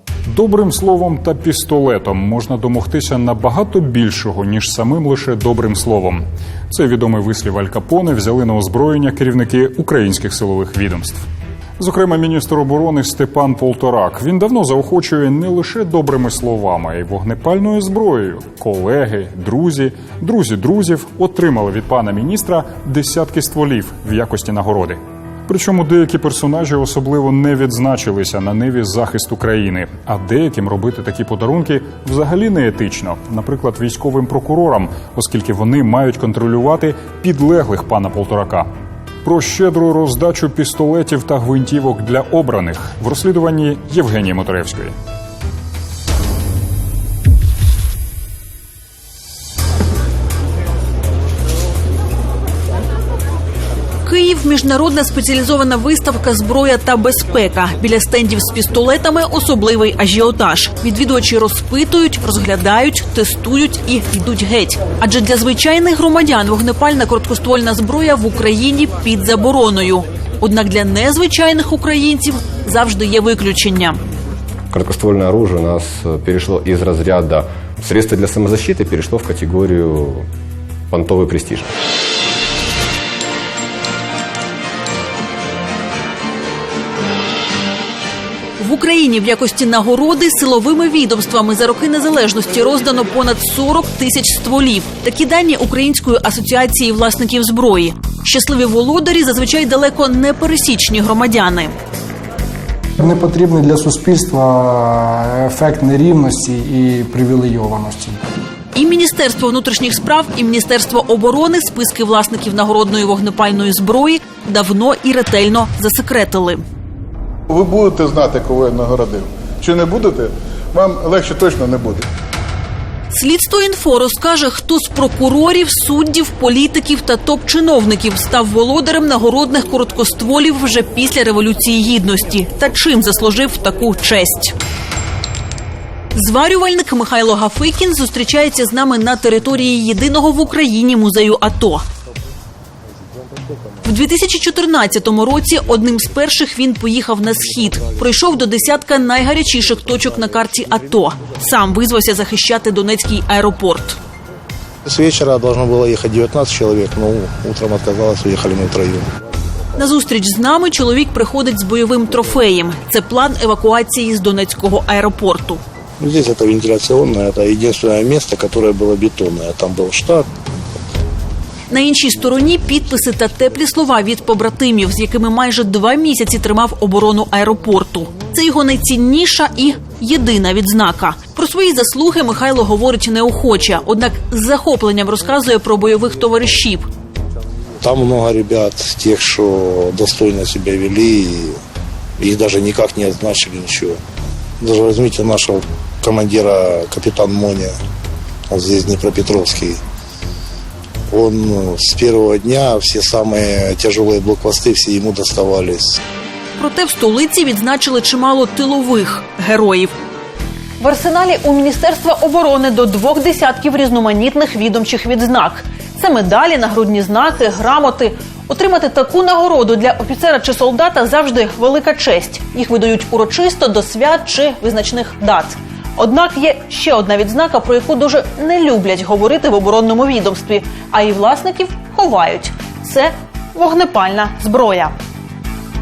Добрим словом та пістолетом можна домогтися набагато більшого ніж самим лише добрим словом. Це відомий вислів Аль Капоне взяли на озброєння керівники українських силових відомств. Зокрема, міністр оборони Степан Полторак. Він давно заохочує не лише добрими словами, а й вогнепальною зброєю. Колеги, друзі, друзі друзів отримали від пана міністра десятки стволів в якості нагороди. Причому деякі персонажі особливо не відзначилися на ниві захисту країни, а деяким робити такі подарунки взагалі не етично, наприклад, військовим прокурорам, оскільки вони мають контролювати підлеглих пана Полторака. Про щедру роздачу пістолетів та гвинтівок для обраних в розслідуванні Євгенії Моторевської. Київ міжнародна спеціалізована виставка Зброя та безпека біля стендів з пістолетами особливий ажіотаж. Відвідувачі розпитують, розглядають, тестують і йдуть геть. Адже для звичайних громадян вогнепальна короткоствольна зброя в Україні під забороною. Однак для незвичайних українців завжди є виключення. Короткоствольное оружие у нас э, перешло із розряду средства для самозащиты, перешло в категорію понтовый престиж. В Україні в якості нагороди силовими відомствами за роки незалежності роздано понад 40 тисяч стволів. Такі дані Української асоціації власників зброї. Щасливі володарі зазвичай далеко не пересічні громадяни. Не потрібний для суспільства ефект нерівності і привілейованості. І Міністерство внутрішніх справ, і Міністерство оборони списки власників нагородної вогнепальної зброї давно і ретельно засекретили. Ви будете знати, кого я нагородив. Чи не будете, вам легше точно не буде. Слідство інфо розкаже, хто з прокурорів, суддів, політиків та топ-чиновників став володарем нагородних короткостволів вже після революції гідності та чим заслужив таку честь. Зварювальник Михайло Гафикін зустрічається з нами на території єдиного в Україні музею АТО. В 2014 році одним з перших він поїхав на схід. Пройшов до десятка найгарячіших точок на карті. АТО. сам визвався захищати Донецький аеропорт. С вечера должно было ехать 19 человек, но утром отказалось, їхали мы втроем. На зустріч з нами чоловік приходить з бойовим трофеєм. Це план евакуації з Донецького аеропорту. Ну, здесь это вентиляционное, это единственное место, яке було бетонное. Там був штаб, на іншій стороні підписи та теплі слова від побратимів, з якими майже два місяці тримав оборону аеропорту. Це його найцінніша і єдина відзнака. Про свої заслуги Михайло говорить неохоче, однак з захопленням розказує про бойових товаришів. Там много ребят, тех, что достойно себя вели, их даже никак не означили ничего. Даже возьмите нашего командира, капитан Моня, он здесь Днепропетровский. Он э, с первого дня все самые тяжелые блокпосты, все ему доставались. Проте в столиці відзначили чимало тилових героїв. В арсеналі у міністерства оборони до двох десятків різноманітних відомчих відзнак. Це медалі, нагрудні знаки, грамоти. Отримати таку нагороду для офіцера чи солдата завжди велика честь. Їх видають урочисто до свят чи визначних дат. Однак є ще одна відзнака, про яку дуже не люблять говорити в оборонному відомстві, а її власників ховають. Це вогнепальна зброя.